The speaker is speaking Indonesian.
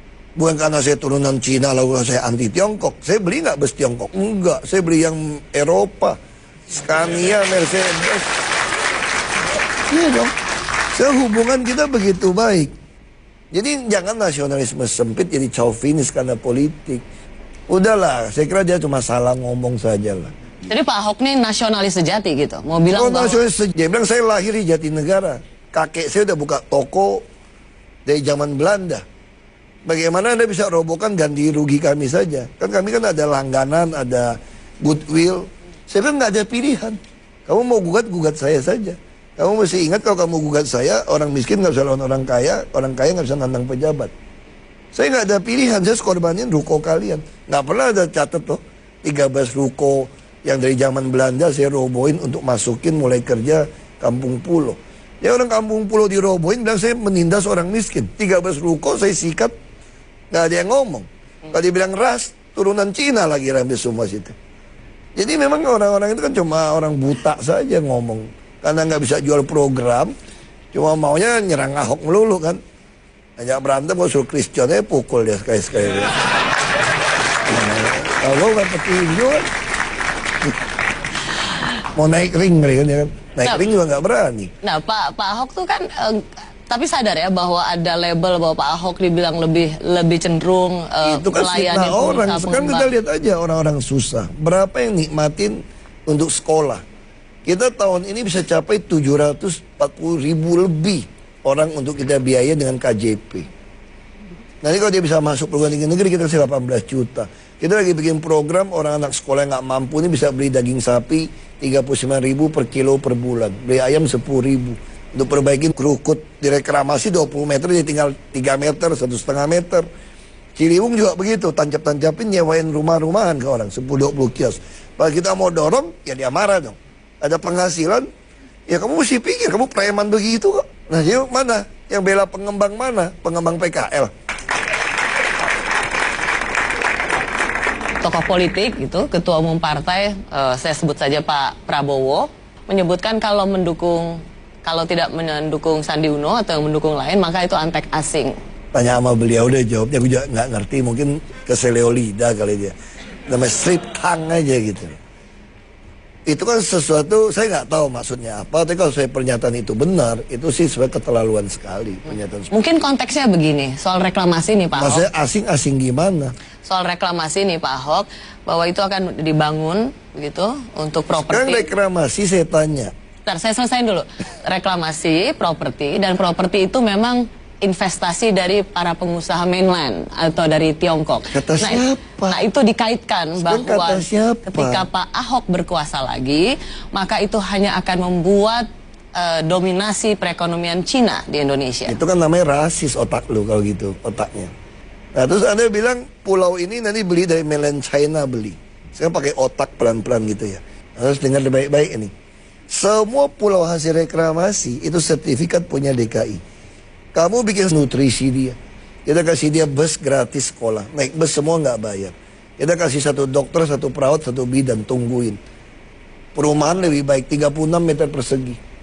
Bukan karena saya turunan Cina lalu saya anti Tiongkok. Saya beli nggak bus Tiongkok? Enggak. Saya beli yang Eropa. Scania, Mercedes. Iya dong. Sehubungan kita begitu baik. Jadi jangan nasionalisme sempit jadi chauvinis karena politik. Udahlah, saya kira dia cuma salah ngomong saja lah. Jadi Pak Ahok ini nasionalis sejati gitu. Mau bilang Oh, bahwa nasionalis sejati. Dia bilang saya lahir di Jatinegara. Kakek saya udah buka toko dari zaman Belanda. Bagaimana Anda bisa robohkan ganti rugi kami saja? Kan kami kan ada langganan, ada goodwill. Saya bilang nggak ada pilihan. Kamu mau gugat, gugat saya saja. Kamu mesti ingat kalau kamu gugat saya, orang miskin nggak bisa lawan orang kaya, orang kaya nggak bisa nantang pejabat. Saya nggak ada pilihan, saya korbanin ruko kalian. Nggak pernah ada catat tuh, 13 ruko yang dari zaman Belanda saya robohin untuk masukin mulai kerja kampung pulau. Ya orang kampung pulau dirobohin bilang saya menindas orang miskin. 13 ruko saya sikat, nggak ada yang ngomong. Kalau dibilang ras, turunan Cina lagi ramai semua situ. Jadi memang orang-orang itu kan cuma orang buta saja ngomong. Karena nggak bisa jual program, cuma maunya nyerang Ahok melulu kan. Hanya berantem, mau suruh Christiannya pukul dia sekali-sekali. Kalau nggak petinju kan. Mau naik ring kan ya kan. Naik Nah. ring juga nggak berani. Nah, Pak Pak Ahok tuh kan eh, tapi sadar ya bahwa ada label bahwa Pak Ahok dibilang lebih lebih cenderung itu kan melayani orang. Sekarang kita lihat aja orang-orang susah. Berapa yang nikmatin untuk sekolah? Kita tahun ini bisa capai 740 ribu lebih orang untuk kita biaya dengan KJP. Nanti kalau dia bisa masuk perguruan tinggi negeri kita kasih 18 juta. Kita lagi bikin program orang anak sekolah yang nggak mampu ini bisa beli daging sapi 39 ribu per kilo per bulan. Beli ayam 10 ribu. Untuk perbaikin kerukut di reklamasi 20 meter jadi tinggal 3 meter, satu setengah meter. Ciliwung juga begitu, tancap-tancapin nyewain rumah-rumahan ke orang, 10-20 kios. Kalau kita mau dorong, ya dia marah dong. Ada penghasilan, ya kamu mesti pikir, kamu preman begitu kok. Nah, yuk mana? Yang bela pengembang mana? Pengembang PKL. tokoh politik gitu, ketua umum partai, eh, saya sebut saja Pak Prabowo, menyebutkan kalau mendukung kalau tidak mendukung Sandi Uno atau yang mendukung lain maka itu antek asing. Tanya sama beliau deh jawabnya, juga nggak ngerti, mungkin keseleo lidah kali dia. Namanya strip tongue aja gitu. Itu kan sesuatu, saya nggak tahu maksudnya apa, tapi kalau saya pernyataan itu benar, itu sih sebenarnya keterlaluan sekali pernyataan seperti Mungkin konteksnya begini, soal reklamasi nih Pak Ahok. Maksudnya asing-asing gimana? Soal reklamasi nih Pak Ahok, bahwa itu akan dibangun gitu untuk properti. reklamasi saya tanya, Bentar, saya selesaiin dulu. Reklamasi, properti, dan properti itu memang investasi dari para pengusaha mainland atau dari Tiongkok. Kata nah, siapa? Nah itu dikaitkan Sekarang bahwa ketika Pak Ahok berkuasa lagi, maka itu hanya akan membuat eh, dominasi perekonomian Cina di Indonesia. itu kan namanya rasis otak lu kalau gitu, otaknya. Nah terus anda bilang pulau ini nanti beli dari mainland China beli. Saya pakai otak pelan-pelan gitu ya. Harus dengar baik-baik ini. Semua pulau hasil reklamasi itu sertifikat punya DKI. Kamu bikin nutrisi dia. Kita kasih dia bus gratis sekolah. Naik bus semua nggak bayar. Kita kasih satu dokter, satu perawat, satu bidan. Tungguin. Perumahan lebih baik 36 meter persegi.